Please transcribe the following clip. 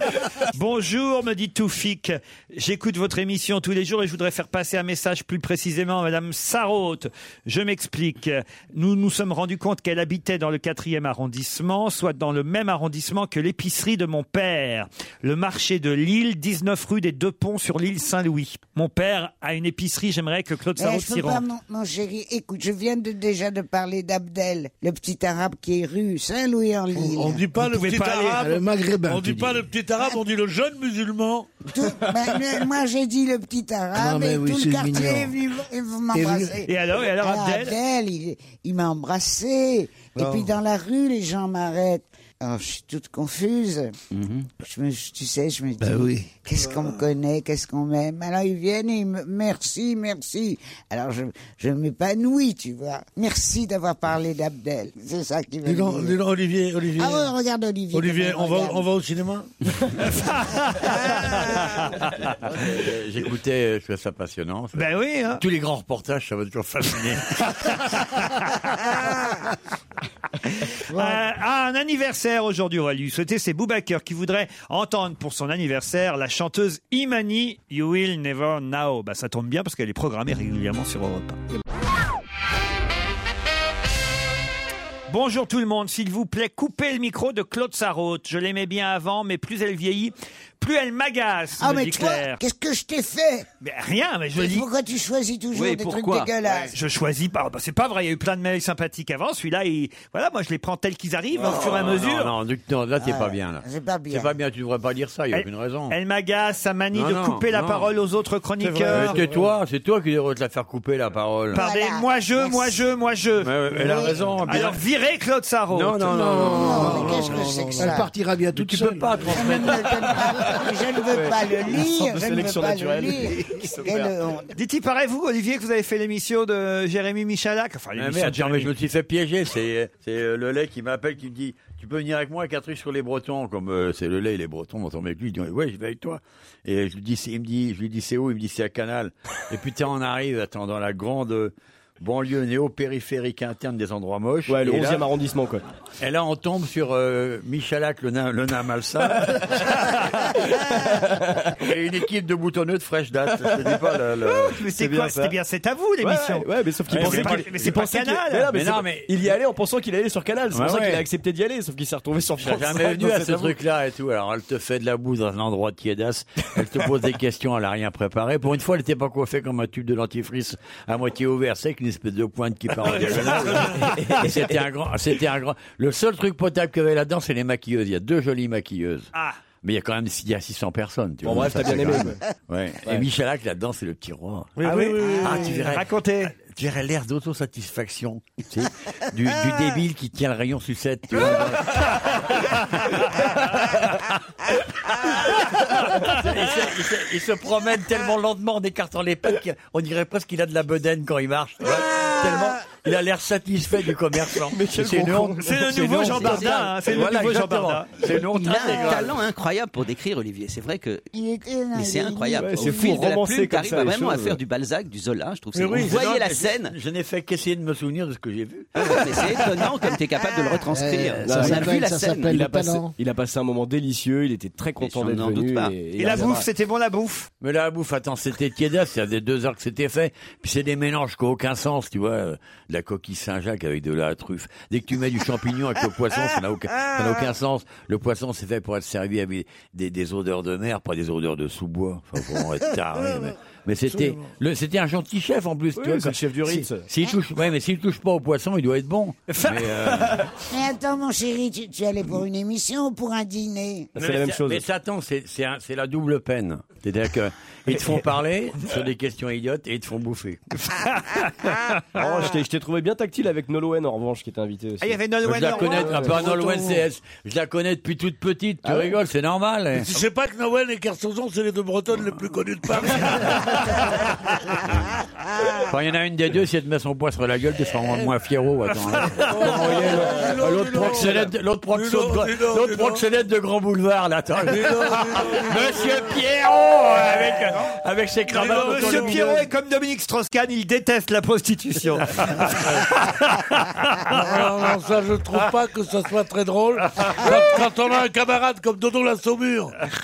Bonjour, me dit Toufik. J'écoute votre émission tous les jours et je voudrais faire passer un message plus précisément à Madame Sarraute. Je m'explique. Nous nous sommes rendus compte qu'elle habitait dans le quatrième arrondissement, soit dans le même arrondissement que l'épicerie de mon père. Le marché de Lille, 19 rue des Deux Ponts sur l'île Saint-Louis. Mon père a une épicerie, j'aimerais que Claude Eh, Sarraute je s'y peux pas, rende. mon, mon chéri. Écoute, je viens de, déjà de parler d'Abdel, le petit arabe qui est rue Saint-Louis en l'île. On dit pas le pouvez petit pas aller- arabe. Le maghrébin, On tu dit pas dis. le petit arabe, on dit le jeune musulman. Tout- ben, le- moi, j'ai dit le petit Ah, arabe mais et oui, tout c'est le quartier est mignon. venu, est venu m'embrasser. Ah, Et alors, et alors, Abdel il, il m'a embrassé. Et puis, dans la rue, les gens m'arrêtent. Alors, je suis toute confuse. Mhm. je me, je- tu sais, je Bah me dis, oui. qu'est-ce qu'on me connaît, qu'est-ce qu'on m'aime. Alors, ils viennent et ils me, merci, merci. Alors, je, je m'épanouis, tu vois. Merci d'avoir parlé d'Abdel. C'est ça qui veut Dis donc, dis dire. donc, Olivier, Olivier. Ah ouais, regarde Olivier. Olivier, comment on il va, regarde. on va au Ah cinéma Euh, J'écoutais, je trouvais ça passionnant. Ben oui, hein. Tous les grands reportages, ça m'a toujours fasciné. Euh, ah, un anniversaire aujourd'hui, on va lui souhaiter. C'est Boubacar qui voudrait entendre pour son anniversaire la chanteuse Imani You Will Never Now. Bah, ça tombe bien parce qu'elle est programmée régulièrement sur Europe. Bonjour tout le monde, s'il vous plaît, coupez le micro de Claude Sarraute. Je l'aimais bien avant, mais plus elle vieillit, plus elle m'agace, Ah, me mais dit toi, Claire. qu'est-ce que je t'ai fait Mais rien, mais je dis... Pourquoi tu choisis toujours Oui, des pourquoi trucs dégueulasses Je choisis pas. Bah, c'est pas vrai. Il y a eu plein de mails sympathiques avant. Celui-là, il... voilà, moi, je les prends tels qu'ils arrivent hein, au fur et à Non, mesure. Oh, Non, non, non, là, c'est Ah, pas bien. là. c'est pas bien. C'est pas bien, tu devrais pas dire ça, il n'y a aucune raison. Elle m'agace, sa manie Non, de non, couper la non. parole aux autres Euh, chroniqueurs. Tais-toi, c'est toi qui devrais te la faire couper la parole. Pardon, Voilà. moi je, moi Merci. je, moi je. Ouais, ouais, elle a raison. bien. Alors virez Claude Sarraute. non, non, non, non. Non, mais qu'est-ce que c'est que Elle ça partira bien toute Tu seule. peux pas transmettre. Je ne veux pas- je ne veux pas le lire, je ne veux sélection pas naturelle le lire. Quelle honte. Dites, il paraît vous, Olivier, que vous avez fait l'émission de Jérémy Michalak. Enfin, Mais l'émission de Ah, merde, non, mais Jérémy. je me suis fait piéger. C'est c'est, euh, le lait qui m'appelle, qui me dit Tu peux venir avec moi, quatre trucs sur les Bretons. Comme euh, c'est le lait et les Bretons, on tombe avec lui. Il dit Ouais, je vais avec toi. Et je lui dis, c'est- il me dit, je lui dis C'est où Il me dit C'est à Canal. Et putain, on arrive, attends, dans la grande euh, banlieue néo-périphérique interne des endroits moches. Ouais, le Et 11 là- e arrondissement, quoi. Et là, on tombe sur euh, Michalak, le nain, le nain malsain. et une équipe de boutonneux de fraîche date. Je te dis pas le- le- Mais C'est c'est bien quoi ça. C'était bien, c'est à vous Ouais, l'émission. ouais, ouais, mais sauf qu'il Mais pensait c'est pas- qu'il mais c'est il pas pensait qu'il- Canal. Mais non, mais, Mais c'est non, pas- mais- il y allait en pensant qu'il allait sur Canal. C'est Ouais, pour ça ouais. qu'il a accepté d'y aller, sauf qu'il s'est retrouvé sur T'as France. jamais venu dans à cet ce amour. truc-là et tout. Alors, elle te fait de la bouse dans un endroit tiédasse. Elle te pose des questions, elle a rien préparé. Pour une fois, elle était pas coiffée comme un tube de dentifrice à moitié ouvert. C'est qu'une espèce de pointe qui part en diagonale. Et c'était un grand, c'était un grand. Le seul truc potable qu'il y avait là-dedans, c'est les maquilleuses. Il y a deux jolies maquilleuses. Ah, Mais il y a quand même, il y a 600 personnes, tu Bon, vois. bref, Ça, t'as bien c'est aimé, quand même- Ouais. Et Michalak, là-dedans, c'est le petit roi. ah oui, Ah, tu verrais. racontez. Tu verrais l'air d'autosatisfaction, tu sais, du, du débile qui tient le rayon sucette, tu vois. il, se, il se- il se promène tellement lentement en écartant les pattes qu'on dirait presque qu'il a de la bedaine quand il marche. tu vois. Ah. tellement, il a l'air satisfait du commerçant. Mais c'est une honte. C'est le une nouveau honte. Jean Bardin, hein, c'est le Voilà, nouveau Jean exactement. Bardin. C'est une honte hein, Il a un intégrale. talent incroyable pour décrire Olivier. C'est vrai que Il était mais c'est incroyable. Ouais, Au c'est fou, fil de la romancer plume, comme t'arrives ça, les vraiment à choses. faire du Balzac, du Zola. Je trouve. que Mais c'est- oui, Vous Non, voyez la mais scène. Je, je n'ai fait qu'essayer de me souvenir de ce que j'ai vu. Ah, mais c'est étonnant comme t'es capable de le retranscrire. Euh, On ça a s'appelle- vu la ça scène. s'appelle- Eh, Il le a, passé, talent. il a passé un moment délicieux, il était très content je d'être n'en doute venu. pas. Et la bouffe, c'était bon la bouffe Mais la bouffe, attends, c'était tiédas, ça faisait deux heures que c'était fait. Puis c'est des mélanges qui n'ont aucun sens, tu vois. euh, De la coquille Saint-Jacques avec de la truffe. Dès que tu mets du champignon avec le poisson, ça n'a aucun, ça n'a aucun sens. Le poisson, c'est fait pour être servi avec des, des odeurs de mer, pas des odeurs de sous-bois. Enfin, faut vraiment être taré, mais... mais c'était, le, c'était un gentil chef en plus. tu Oui, vois, c'est quand- le chef du si- Ritz. S'il touche, ouais, mais s'il touche pas au poisson, il doit être bon. Mais, euh, Mais attends, mon chéri, tu, tu allais pour une émission ou pour un dîner Bah, C'est mais la même ça- chose. Mais ça, attends, c'est- c'est un- c'est la double peine. C'est-à-dire que ils te font parler sur des questions idiotes et ils te font bouffer. Oh, je t'ai- je t'ai trouvé bien tactile avec Nolwenn en revanche qui était invité aussi. Ah, il y avait Nolwenn Je la Leroy. connais, ah, pardon, Nolwenn, CS. Je la connais depuis toute Ah petite. Ah Tu rigoles, c'est normal. hein. Je sais pas que Noël et Carsozon, c'est les deux bretonnes les plus connues de Paris. Ah. Quand il y en a une des deux, si elle te met son poing sur la gueule, tu seras moins- moins fiero. Attends, hein. là. Dis-donc, L'autre dis-donc. proxénète, l'autre proxo- Dis-donc, de- dis-donc, l'autre dis-donc. proxénète de Grand Boulevard, là. attends. Monsieur Pierrot, euh, avec, avec ses cravates. Dis-donc, autour Ah bah, Monsieur du Pierrot bidon. est comme Dominique Strauss-Kahn, il déteste la prostitution. Ah, Non, non, ça, je trouve pas que ça soit très drôle. Quand, quand on a un camarade comme Dodon la Saumure,